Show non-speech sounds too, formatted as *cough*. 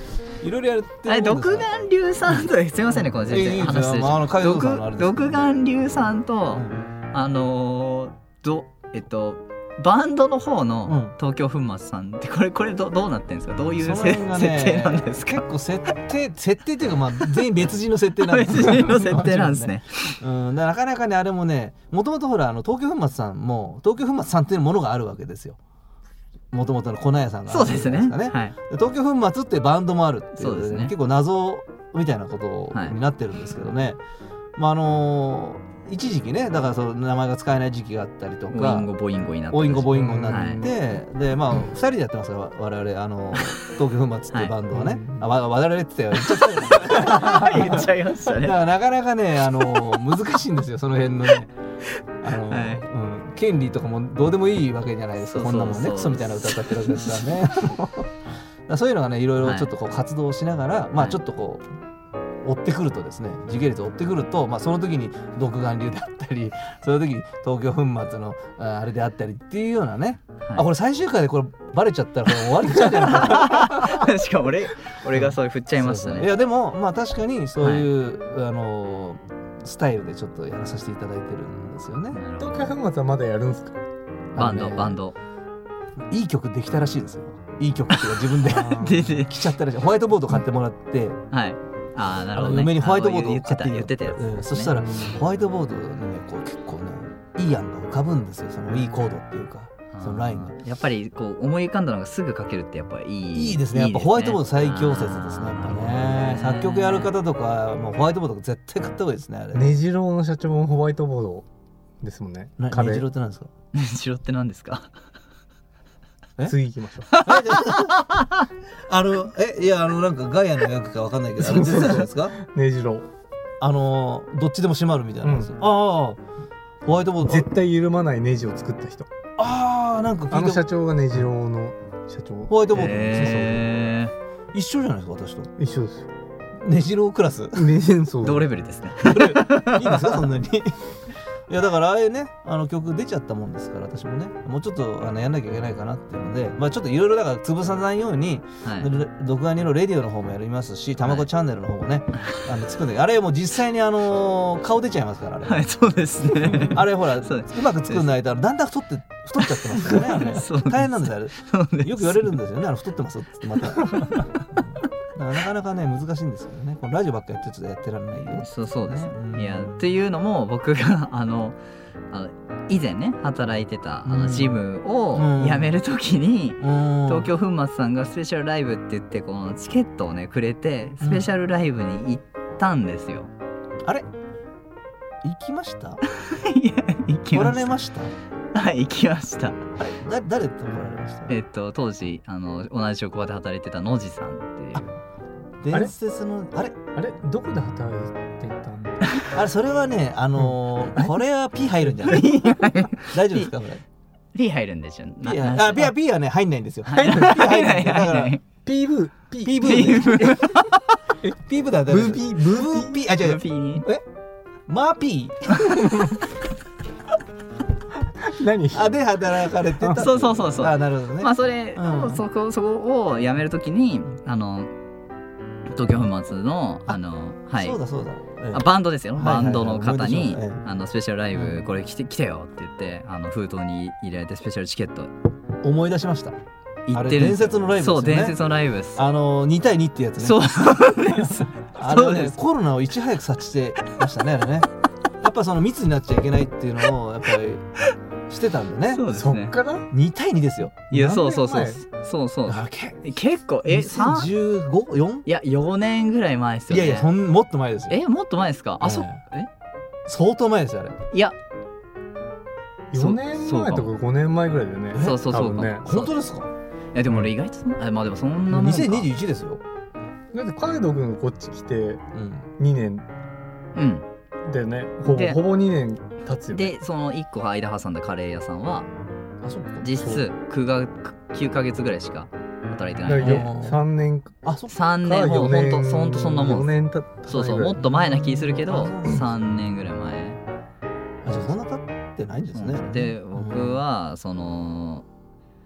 いろいろやってるもんですあれ独から眼竜さんとすいませんねこの全いいいい然話してまああの海賊さんのあれ独です独眼竜さんと、うんあのーどえっとバンドの方のうん東京粉末さんってこれこれどどうなってんですかどういうそのせ、辺がね設定なんですか結構設定設定っていうかまあ全員別人の設定なんです別人の設定なんで *laughs* すねうん、だからなかなかねあれもねもともとほらあの東京粉末さんも東京粉末さんっていうものがあるわけですよもともとの粉屋さんがあるそうわけですじゃなねいかはいで東京粉末ってバンドもあるっていうことそうでですね結構謎みたいなことはいになってるんですけどね、まああのー一時期ねだからその名前が使えない時期があったりとボインかゴボインゴになってオインゴボインゴゴになって、でまあ2人でやってますから我々あの東京粉末っていうバンドはね、あわ我々って言ってたよ言っちゃったよ *laughs* 言っちゃいましただかね。らなかなか *laughs* ね、あの難しいんですよ、その辺のね。あの *laughs* はいうん、権利とかもどうでもいいわけじゃないですか、そうこそうんなもんね、そうクソみたいな歌歌ってるわけです *laughs* からね。だからそういうのがね、いろいろちょっとこう活動しながら、まあちょっとこう、追ってくるとですね、時系列を追ってくると、まあその時に独眼流であったり、その時に東京粉末のああれであったりっていうようなね、 *laughs* あ、これ最終回でこれバレちゃったらこれ終わりちゃうんじゃないかなれしかも俺俺がそう振っちゃいましたそうそうね。やでもまあ確かにそういう、あのスタイルでちょっとやらさせていただいてるんですよね。なるほど東京粉末はまだやるんですかバンドあのねバンドいい曲できたらしいですよ。いい曲っていうか自分で *laughs* でで来ちゃったらしい。ホワイトボード買ってもらって、はい。あ *laughs* あなるほどあのね。嫁にホワイトボーあド言をっ買てってたいいよ言ってたやつですね、うんそしたらホワイトボードにねこう結構ねいい案が浮かぶんですよ。そのいいコードっていうかそのラインが。あーやっぱりこう思い浮かんだのがすぐ書けるってやっぱりいいいいですね。やっぱホワイトボード最強説ですね。やっぱね。作曲やる方とか、もうホワイトボード絶対買った方がいいですね。あれ。ねじろうの社長もホワイトボードですもんねなね壁じろうって何ですか。白って何ですかえ次行きましょう *laughs* あのえいやあのなんかガイアの役かわかんないけどあれ出てたじゃないですかねじろうあのどっちでも閉まるみたいなやつ、うんああホワイトボード絶対緩まないネジを作った人ああなんかあ聞のいた社長がネジローの社長ホワイトボード、へそうそう一緒じゃないですか私と一緒ですよねじろうクラスいいんねそうー同レベルですね。 *laughs* ですかそんなにいやだからああいうねあの曲出ちゃったもんですから私もねもうちょっとあのやんなきゃいけないかなっていうのでまあちょっといろいろだから潰さないようにはい。で独眼流のレディオの方もやりますし、たまごチャンネルの方もね、あの作んで、あれもう実際にあのー顔出ちゃいますから、あれ。はいそうですね。あれほら、うそうですまく作んないと、あのだんだん太って、太っちゃってますからねあれ *laughs* そうです大変なんです、あれ。そうですよく言われるんですよね、あの太ってますって言 *laughs* って、また。うんだからなかなかね、難しいんですけどね、このラジオばっかやってるとやってられないよ。そうそうですね。うんいやっていうのも僕があのあの以前ね働いてたあうのんジムを辞める時に、東京粉末さんがスペシャルライブって言ってこのチケットをねくれてスペシャルライブに行ったんです *laughs* よ。あれ行きましたいや行き来らまれしましたた。はい行きました。あれだ誰と来られましたえっと当時あの同じ職場で働いてた野地さんっていう。伝説の、あれあれどこで働いてたんだあれそれはね、あのーこれは P 入るんじゃ *laughs* ない大丈夫ですかこれ P 入るんでしょ。な P なはあ P は P はね入んないんですよ。入ら P ないは入入んならんですよないいだから P ブ P P ブ入ーらない P ブーだブダメです。ーピーブブーー P あ違う違う P にマー P ピー何あで働かれてたそうそうそうそうあなるほどね、まあそれ、うんそこそこをやめるときにあの東京粉末のあのはいそうだそうだ、ええあバンドですよ、はいはいはいバンドの方に、思い出しましたえあのスペシャルライうブんこれ来て来てよって言ってあの封筒に入れられてスペシャルチケット思い出しました行あっれてるん伝説のライブですよねそう伝説のライブですあの2対2ってやつねそうですあれはそうでねすコロナをいち早く察知してましたねあれ *laughs* ねやっぱその密になっちゃいけないっていうのをやっぱりしてたんだね *laughs* そうですそねっから2対2ですよいや何年前そうそうそうそうそうだけ結構え三 2015?4? いや4年ぐらい前ですいよねやいやそんもっと前ですよえもっと前ですかえあ、えそえ相当前ですよあれいやそ4年そう前かとか5年前ぐらいだよねそうそうそう多分ねそう本当ですかいやでも俺意外とそんなあまあでもそんなもんか2021ですよ、だってカイドくんがこっち来て2うん、年うんだよねほぼでほぼ2年経つよねでその1個間挟んだカレー屋さんはあそうか実質9が9ヶ月ぐらいしか働いてだないのかでよら3年かあそうか3年ほ4んとほ年んとほんとそんなも4んです年経っそうそうもっと前な気するけどあそうなんです3年ぐらい前あじゃあそんな経ってないんですね、で僕はその